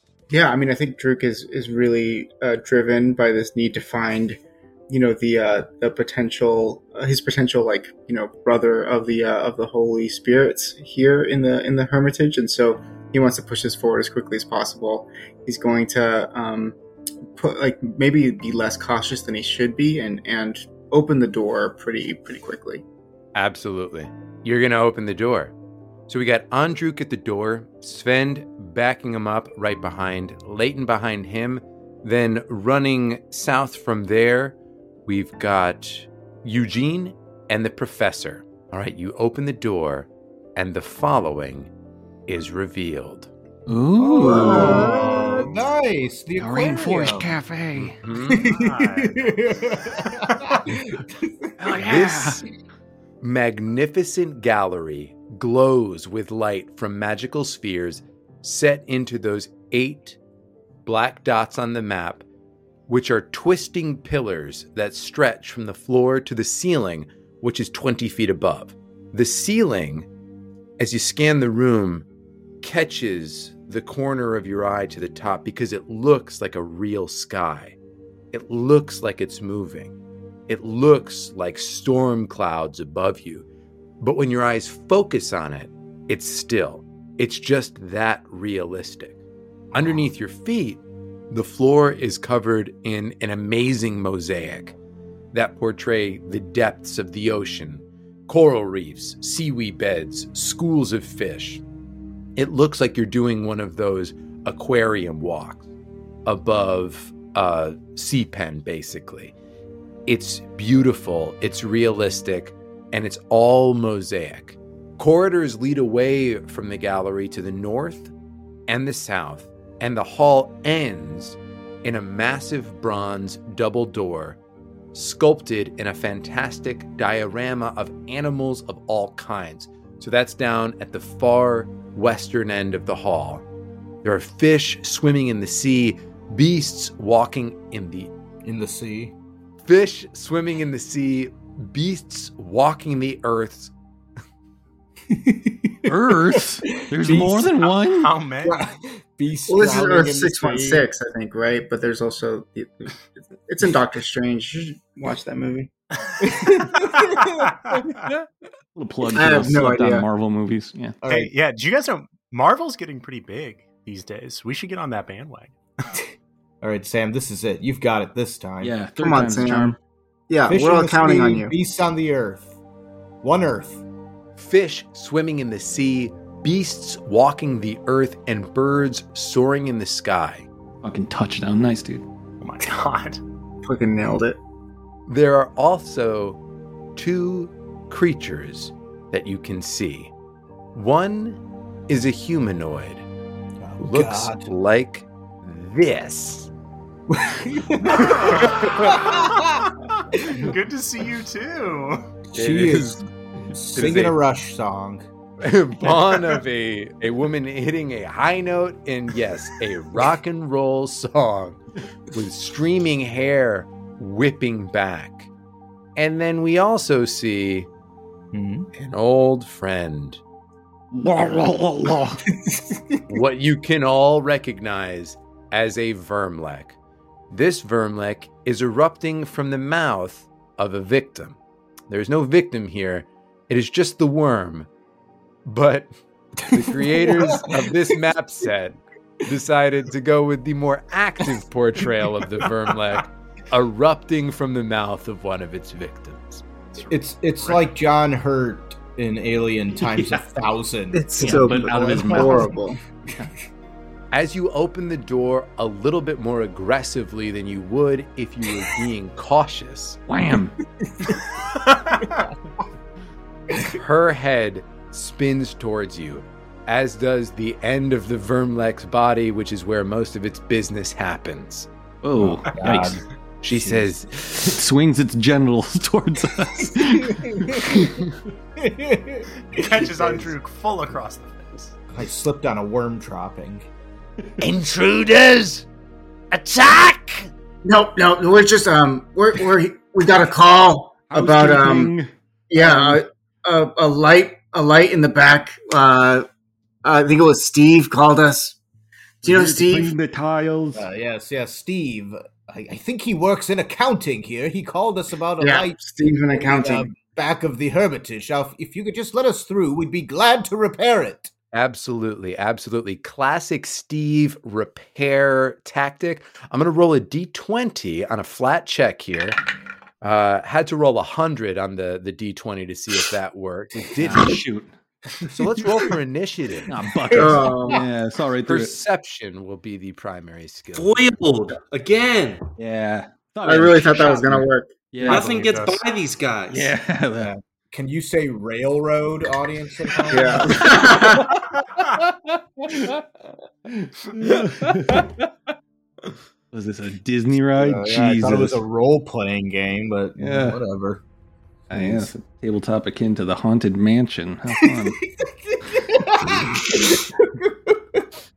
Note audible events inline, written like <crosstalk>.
Yeah, I mean, I think Druk is is really uh, driven by this need to find, you know, the uh, the potential, uh, his potential, like you know, brother of the uh, of the Holy Spirits here in the in the Hermitage, and so he wants to push this forward as quickly as possible. He's going to um, put like maybe be less cautious than he should be, and and open the door pretty pretty quickly. Absolutely. You're going to open the door. So we got Andruk at the door, Sven backing him up right behind, Leighton behind him. Then running south from there, we've got Eugene and the professor. All right, you open the door, and the following is revealed. Ooh. Oh, nice. place, the Rainforest aquarium. Cafe. <laughs> Mhm. Hell yeah. This magnificent gallery glows with light from magical spheres set into those eight black dots on the map, which are twisting pillars that stretch from the floor to the ceiling, which is 20 feet above. The ceiling, as you scan the room, catches the corner of your eye to the top because it looks like a real sky. It looks like it's moving. It looks like storm clouds above you. But when your eyes focus on it, it's still. It's just that realistic. Underneath your feet, the floor is covered in an amazing mosaic that portray the depths of the ocean, coral reefs, seaweed beds, schools of fish. It looks like you're doing one of those aquarium walks above a sea pen, basically. It's beautiful, it's realistic, and it's all mosaic. Corridors lead away from the gallery to the north and the south, and the hall ends in a massive bronze double door sculpted in a fantastic diorama of animals of all kinds. So that's down at the far western end of the hall. There are fish swimming in the sea, beasts walking in the In the sea. fish swimming in the sea, beasts walking the earth. <laughs> Earth. There's Beast. more than one. How many? Beast Well, this is Earth in the six one sea. six, I think, right? But there's also it's in Doctor Strange. You should watch that movie. Little plug I have no slept on idea. Marvel movies. Yeah. Hey, right. yeah. Do you guys know Marvel's getting pretty big these days? We should get on that bandwagon. <laughs> All right, Sam, this is it. You've got it this time. Yeah. Come on, Sam. charm. Yeah, Fish we're all counting sea, on you. Beasts on the earth. One earth. Fish swimming in the sea, beasts walking the earth, and birds soaring in the sky. Fucking touchdown. Nice, dude. Oh my <laughs> god. Fucking nailed it. There are also two creatures that you can see. One is a humanoid, Oh, looks God. like this. <laughs> Good to see you too. she It is singing a- a Rush song. <laughs> Born of a, a woman hitting a high note and yes, a rock and roll song with streaming hair whipping back. And then we also see Hmm? an old friend. <laughs> what you can all recognize as a Vermlek. This Vermlek is erupting from the mouth of a victim. There's no victim here, it is just the worm. But the <laughs> creators of this map set decided to go with the more active portrayal of the Vermlek erupting from the mouth of one of its victims. It's it's like John Hurt in Alien times <laughs> a thousand. It's Yeah, so but out of his mouth. horrible. <laughs> As you open the door a little bit more aggressively than you would if you were <laughs> being cautious, Wham. <laughs> her head spins towards you, as does the end of the Vermlek's body, which is where most of its business happens. Oh, oh God. yikes. She says, It swings its genitals <laughs> towards us. Catches on Druk full across the face. I slipped on a worm dropping. Intruders! Attack! Nope, nope. We're just um, we're we're we got a call about um, yeah, a, a, a light, a light in the back. Uh, I think it was Steve called us. Do you know Steve? the tiles. Uh, yes, yes, Steve. I, I think he works in accounting here. He called us about a Yeah, light Steve in in accounting. uh, back of the Hermitage. Now, if- if you could just let us through, we'd be glad to repair it. Absolutely, absolutely. Classic Steve repair tactic. I'm going to roll a d20 on a flat check here. Uh, had to roll a 100 on the, the d20 to see if that worked. It didn't. shoot. So let's roll for <laughs> initiative. Ah, buckets. Oh. yeah, it's all right it. Perception will be the primary skill. Foiled again. Yeah. I really thought that was gonna work. Yeah. Nothing gets this. by these guys. Yeah. <laughs> that- Can you say railroad, audience? at <laughs> home? Yeah. Was this a Disney ride? Uh, yeah, I thought it was a role playing game, but Yeah. whatever. Ah, yeah, tabletop akin to the Haunted Mansion. How fun. <laughs> <laughs>